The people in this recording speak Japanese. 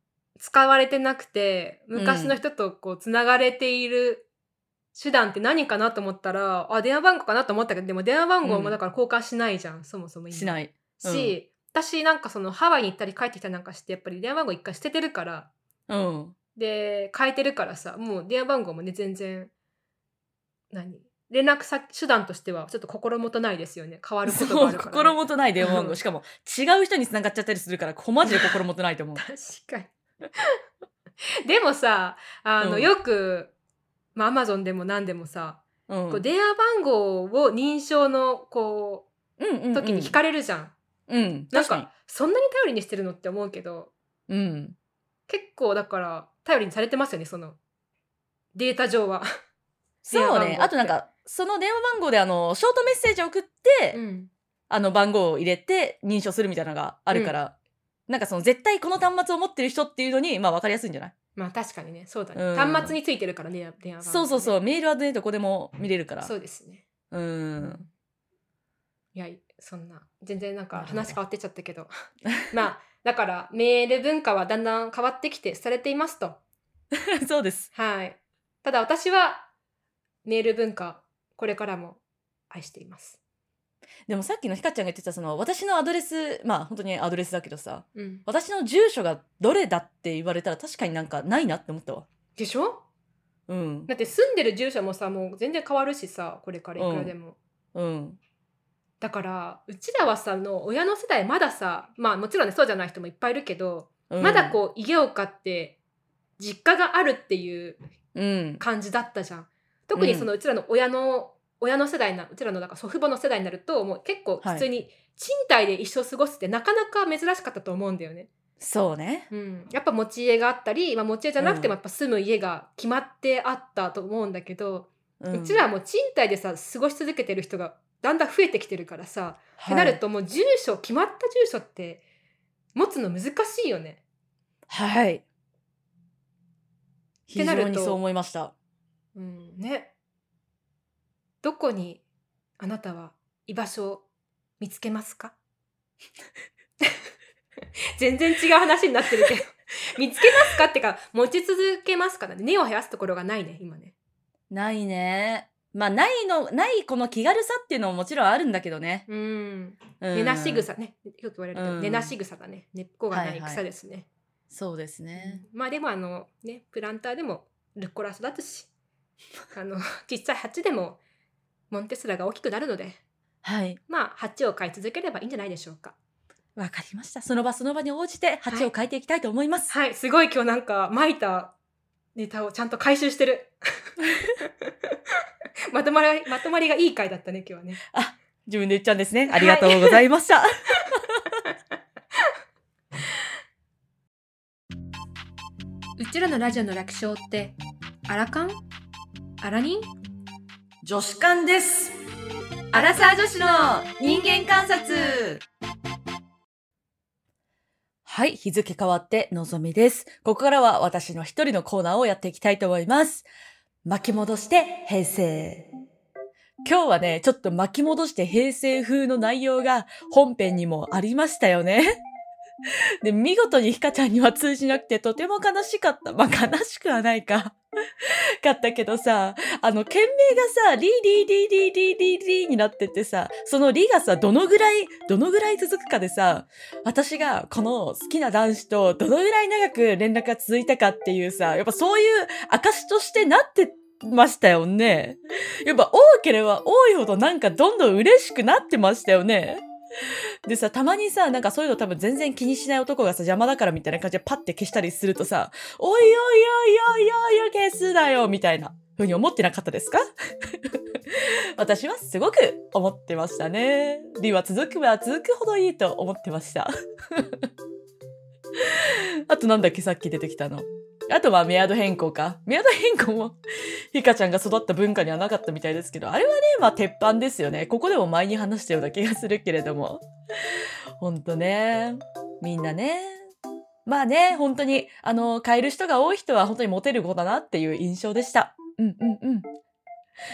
う使われてなくて昔の人とこうつながれている手段って何かなと思ったら、あ電話番号かなと思ったけどでも電話番号うんもだから交換しないじゃん、そもそも今しない。うんし、私なんかそのハワイに行ったり帰ってきたりなんかしてやっぱり電話番号一回捨ててるからうん。で変えてるからさもう電話番号もね全然何連絡先手段としてはちょっと心もとないですよね変わることそがあう、るからね、心もとない電話番う号。んしかも、違う人に繋がっちゃったりするから、こマジで心もとないと思う。確かに でもさあの、うんよくまあアマゾンでも何でもさ、うん。こう電話番号を認証のこうんうんううん時に聞かれるじゃん、うん。なん確かにか。そんなに頼りにしてるのって思うけどうん。結構だから頼りにされてますよねそのデータ上は、そう電話番号っね。てあとなんか、その電話番号であの、ショートメッセージを送って、ん、あの番号を入れて認証するみたいなのがあるから、なんかその絶対この端末を持ってる人っていうのに、まあ分かりやすいんじゃない、まあ確かにねそうだね、うん端末についてるからね電話番号ねそうそうそう。メールはね、どこでも見れるから。そうですねうん。 いやそんな全然なんなかるほど話変わってっちゃったけど まあだからメール文化はだんだん変わってきてされていますとそうです。はいただ私はメール文化これからも愛していますでもさっきのひかちゃんが言ってた、その、私のアドレス、まあ本当にアドレスだけどさ、うん私の住所がどれだって言われたら確かになんかないなって思ったわ。でしょうん。だって住んでる住所もさもう全然変わるしさこれからいくらでも、うん。だからうちらはさあの親の世代まださまあもちろんねそうじゃない人もいっぱいいるけど、うんまだこう家を買って実家があるっていうう。うん。感じだったじゃん特にそのうちらの親の、親の世代なうちらのなんか祖父母の世代になるともう結構普通に賃貸で一生過ごすってなかなか珍しかったと思うんだよね、そうね。うん、やっぱ持ち家があったり、まあ、持ち家じゃなくてもうんやっぱ住む家が決まってあったと思うんだけど、ううんちらはもう賃貸でさ過ごし続けてる人がだんだん増えてきてるからさ、ってなるともう住所決まった住所って持つの難しいよね。はい。て非なる常とにそう思いました。うん、ねどこにあなたは居場所を見つけますか 全然違う話になってる けど見つけますかってか持ち続けますかなんて根を生やすところがないね今ねないね。まあないのないこの気軽さっていうのももちろんあるんだけどね。うんうん寝なし草ねよく言われるけど、うん寝なし草だね根っこがなはいいはい草ですね、そうですね。まあでもあのねプランターでもルッコラ育 つしあの実際鉢でもモンテスラが大きくなるのではい。まあ鉢を買い続ければいいんじゃないでしょうかわかりました。その場その場に応じて鉢を変えていきたいと思います。はいすごい今日なんかまいたネタをちゃんと回収してる まとまりまとまりがいい回だったね今日はね自分で言っちゃうんですね。ありがとうございました。うちらのラジオの楽勝ってアラカンアラニン女子館です。アラサー女子の人間観察はい、日付変わってのぞみです。ここからは私の一人のコーナーをやっていきたいと思います。巻き戻して平成。今日はね、ちょっと巻き戻して平成風の内容が本編にもありましたよね。 で、見事にひかちゃんには通じなくてとても悲しかった。まあ、悲しくはないか。 かったけどさ、あの、県名がさ、リーリーリーリーリーリーリーになっててさ、そのリーがさ、どのぐらい、どのぐらい続くかでさ、私がこの好きな男子とどのぐらい長く連絡が続いたかっていうさ、やっぱそういう証としてなってましたよね。やっぱ多ければ多いほどなんかどんどん嬉しくなってましたよね。でさ、たまにさ、なんかそういうの多分全然気にしない男がさ、邪魔だからみたいな感じでパッて消したりするとさ、おいおいおいおいおいおい消すなよみたいなふうに思ってなかったですか 私はすごく思ってましたね。理は続くは続くほどいいと思ってました。 あとなんだっけさっき出てきたの。あとはメアド変更か。メアド変更もひかちゃんが育った文化にはなかったみたいですけど、あれはね、まあ鉄板ですよね。ここでも前に話したような気がするけれども。ほんとね。みんなね。まあね、本当に、あの、変える人が多い人は本当にモテる子だなっていう印象でした。うんうんうん。うん。